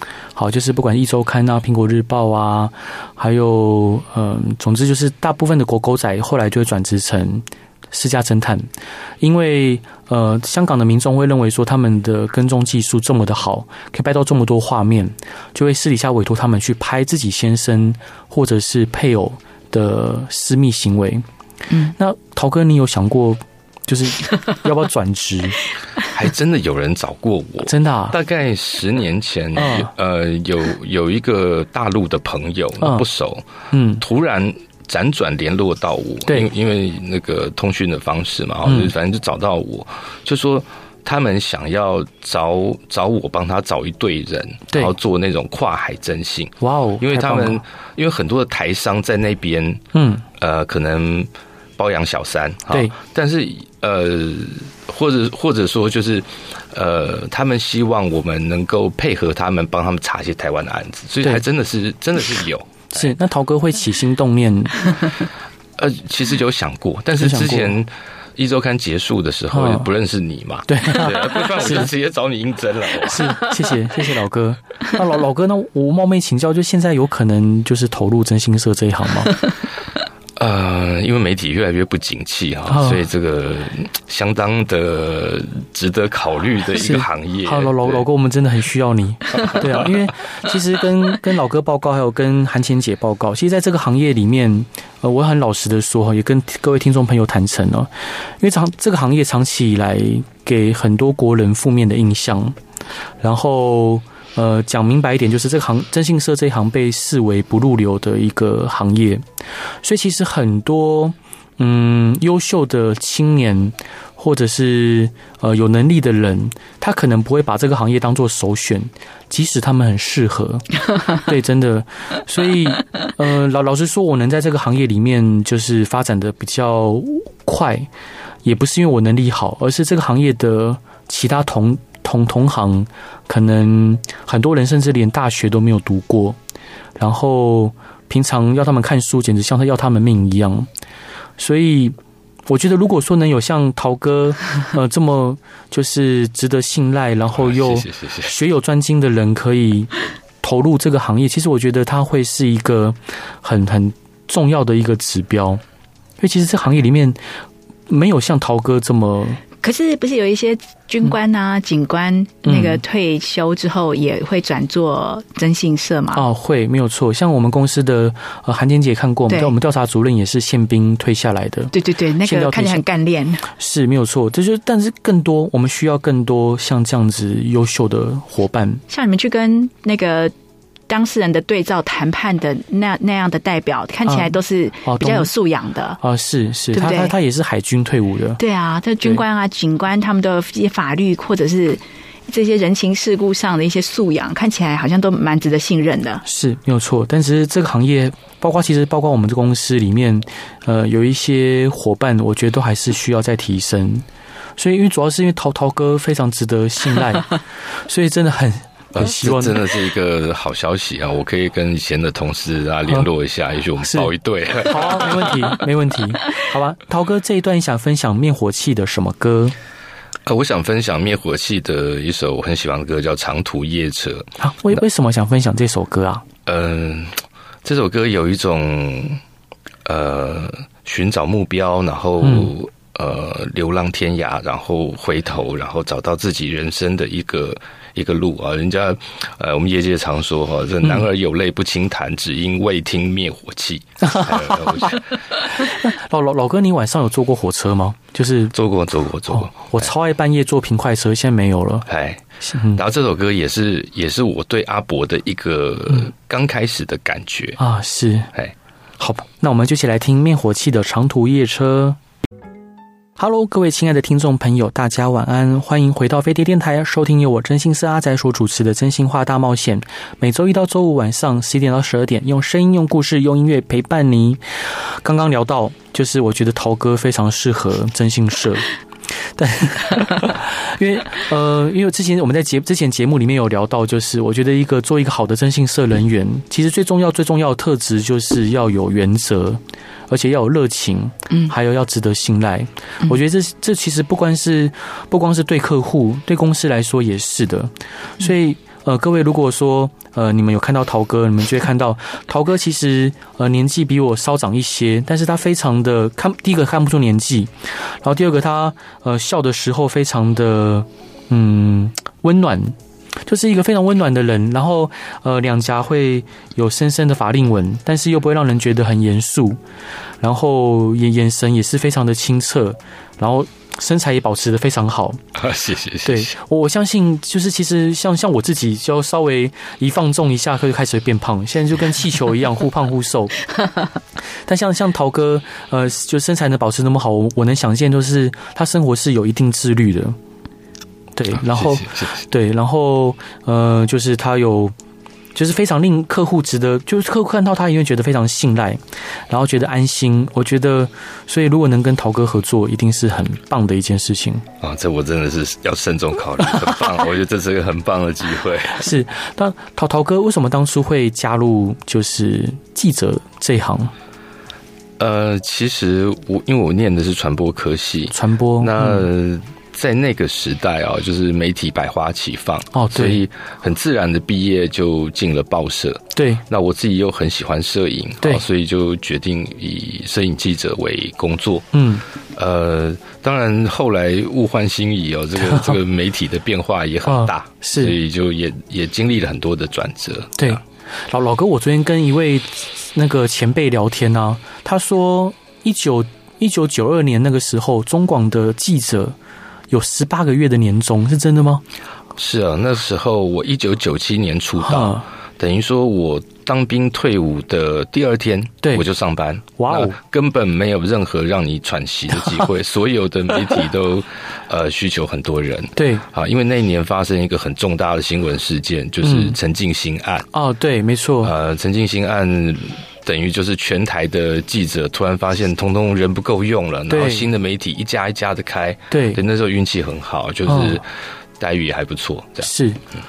好，就是不管一周刊啊、苹果日报啊，还有嗯、总之就是大部分的狗狗仔后来就会转职成私家侦探，因为呃，香港的民众会认为说他们的跟踪技术这么的好，可以拍到这么多画面，就会私底下委托他们去拍自己先生或者是配偶的私密行为。嗯，那陶哥，你有想过就是 要不要转职？还真的有人找过我，真的、啊，大概十年前，嗯呃，有有一个大陆的朋友嗯不熟，嗯，突然辗转联络到我，对因因为那个通讯的方式嘛，嗯就反正就找到我，就说他们想要找找我帮他找一队人，对然后做那种跨海征信，哇哦，因为太他棒了们因为很多的台商在那边，嗯，呃，可能包养小三，啊对，但是呃，或者或者说就是呃，他们希望我们能够配合他们，帮他们查一些台湾的案子，所以对还真的是真的是有。是那陶哥会起心动 念，呃，其实有想过，但是有想之过前一周刊结束的时候嗯也不认识你嘛，对，对啊，不然 我就直接找你应征了。我是谢谢谢谢老哥。那老老哥，那我冒昧请教，就现在有可能就是投入真心社这一行吗？呃，因为媒体越来越不景气哈、哦所以这个嗯相当的值得考虑的一是个行业。好，老老对老哥，我们真的很需要你。对啊，因为其实跟跟老哥报告，还有跟韩千姐报告，其实在这个行业里面，呃，我很老实的说哈，也跟各位听众朋友坦诚哦，因为长这个行业长期以来给很多国人负面的印象，然后。呃，讲明白一点，就是这个行征信社这一行被视为不入流的一个行业，所以其实很多嗯优秀的青年或者是呃有能力的人，他可能不会把这个行业当做首选，即使他们很适合。对，真的。所以呃老老实说，我能在这个行业里面就是发展的比较快，也不是因为我能力好，而是这个行业的其他同同同行，可能很多人甚至连大学都没有读过，然后平常要他们看书，简直像他要他们命一样。所以，我觉得如果说能有像陶哥，呃，这么就是值得信赖，然后又 啊谢谢谢谢，学有专精的人可以投入这个行业，其实我觉得它会是一个很很重要的一个指标，因为其实这行业里面没有像陶哥这么可是不是有一些军官啊、警官嗯那个退休之后也会转做征信社嘛？哦，会没有错。像我们公司的呃韩坚姐也看过，我们对我们调查主任也是宪兵退下来的，对对对，那先个聊看起来很干练。是没有错。这就是但是更多，我们需要更多像这样子优秀的伙伴。像你们去跟那个当事人的对照谈判的那那样的代表，看起来嗯都是哦比较懂有素养的。啊、是是，对不他他对他也是海军退伍的，对啊，这军官啊、警官他们的一些法律或者是这些人情世故上的一些素养，看起来好像都蛮值得信任的。是没有错。但只是这个行业，包括其实包括我们这公司里面，呃，有一些伙伴，我觉得都还是需要再提升。所以，因为主要是因为陶陶哥非常值得信 赖，所以真的很呃很希望这真的是一个好消息啊！我可以跟以前的同事啊联络一下，也许我们是报一对。 好、啊，没问题，没问题，好吧。陶哥这一段你想分享灭火器的什么歌？ 呃，我想分享灭火器的一首我很喜欢的歌，叫《长途夜车》。啊，为为什么想分享这首歌啊？嗯，这首歌有一种呃寻找目标，然后、嗯呃流浪天涯，然后回头，然后找到自己人生的一个一个路啊。人家呃，我们业界常说哈，嗯这男儿有泪不轻弹，只因未听灭火 器。呃我老老老哥，你晚上有坐过火车吗？就是做过，做过，做哦过。，我超爱半夜坐平快车，现在没有了。哎，嗯然后这首歌也是也是我对阿伯的一个嗯刚开始的感觉。 啊，是哎，好吧，那我们就一起来听灭火器的《长途夜车》。Hello，各位亲爱的听众朋友，大家晚安，欢迎回到飞碟电台，收听由我真心是阿仔所主持的《真心话大冒险》，每周一到周五晚上十一点到十二点，用声音、用故事、用音乐陪伴你。刚刚聊到，就是我觉得陶哥非常适合真心社。但因为呃，因为之前我们在节之前节目里面有聊到，就是我觉得一个做一个好的征信社人员，其实最重要最重要的特质就是要有原则，而且要有热情，嗯还有要值得信赖。我觉得这这其实不光是不光是对客户，对公司来说也是的。所以呃，各位如果说呃你们有看到陶哥，你们就会看到陶哥其实呃年纪比我稍长一些，但是他非常的看第一个看不出年纪，然后第二个他呃笑的时候非常的嗯温暖，就是一个非常温暖的人。然后呃两颊会有深深的法令纹，但是又不会让人觉得很严肃。然后眼眼神也是非常的清澈，然后身材也保持的非常好。啊，谢谢，谢对谢。我我相信就是其实像像我自己就要稍微一放纵一下，就开始变胖。现在就跟气球一样，忽胖忽 瘦。但像像陶哥，呃，就身材能保持那么好，我我能想见，就是他生活是有一定自律的。对，然后啊谢谢谢谢对，然后呃，就是他有，就是非常令客户值得，就是客户看到他也会觉得非常信赖，然后觉得安心。我觉得，所以如果能跟陶哥合作，一定是很棒的一件事情。啊，这我真的是要慎重 考虑，很棒，我觉得这是一个很棒的机会。是，那陶陶哥为什么当初会加入就是记者这一行呃，其实我因为我念的是传播科系，传播？那嗯在那个时代啊，就是媒体百花齐放，哦，所对以很自然的毕业就进了报社。对，那我自己又很喜欢摄影，对啊所以就决定以摄影记者为工作。嗯，呃，当然后来物换星移哦，这 个这个媒体的变化也很大，所哦啊是以就也也经历了很多的转折。对啊。老老哥，我昨天跟一位那个前辈聊天啊，他说一九一九九二年那个时候，中广的记者有十八个月的年终，是真的吗？是啊，那时候我一九九七年出道，啊，等于说我当兵退伍的第二天，对我就上班，哇哦那根本没有任何让你喘息的机 会，所有的媒体都 呃需求很多人。对，啊，因为那一年发生一个很重大的新闻事件，就是嗯陈进兴案。哦，对，没错，呃，陈进兴案等于就是全台的记者突然发现，通通人不够用了，然后对新的媒体一家一家的开。对对，，那时候运气很好，就是哦待遇也还不错，这样是。